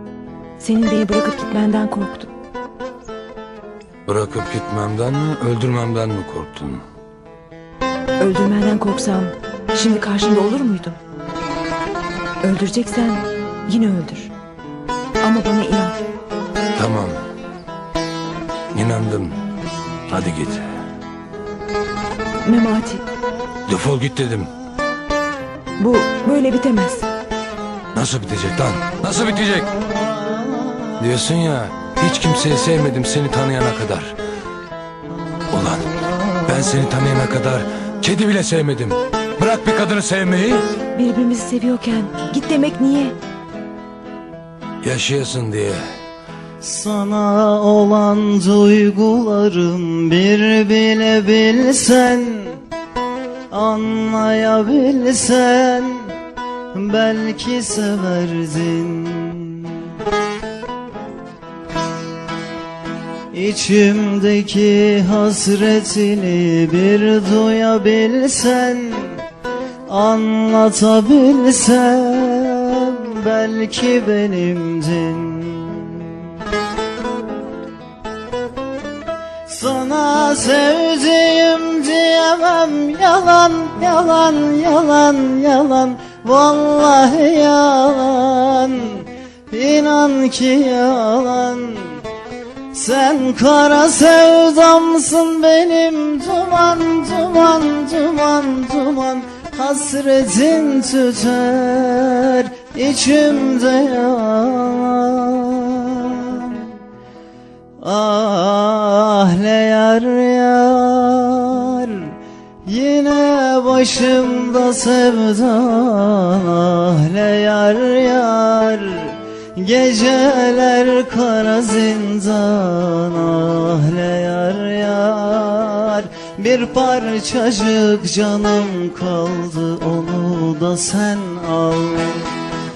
Senin beni bırakıp gitmenden korktum. Bırakıp gitmemden mi, öldürmemden mi korktun? Öldürmenden korksam şimdi karşında olur muydum? Öldüreceksen yine öldür. Ama bana inan. Tamam. İnandım. Hadi git. Memati Defol git dedim. Bu böyle bitemez. Nasıl bitecek lan? Nasıl bitecek? Diyorsun ya, hiç kimseyi sevmedim seni tanıyana kadar. Ulan, ben seni tanıyana kadar kedi bile sevmedim. Bırak bir kadını sevmeyi, Birbirimizi seviyorken git demek niye? yaşayasın diye. Sana olan duygularım bir bile bilsen Anlayabilsen belki severdin. İçimdeki hasretini bir duyabilsen Anlatabilsem belki benimdin. Sana sevdiğim diyemem yalan yalan yalan yalan. Vallahi yalan. İnan ki yalan. Sen kara sevdamsın benim. Duman duman duman duman Hasretin tüter içimde yalan. Ah başımda sevdan Ah ne yar yar. Geceler kara zindan Ah ne yar yar. Bir parçacık canım kaldı Onu da sen al.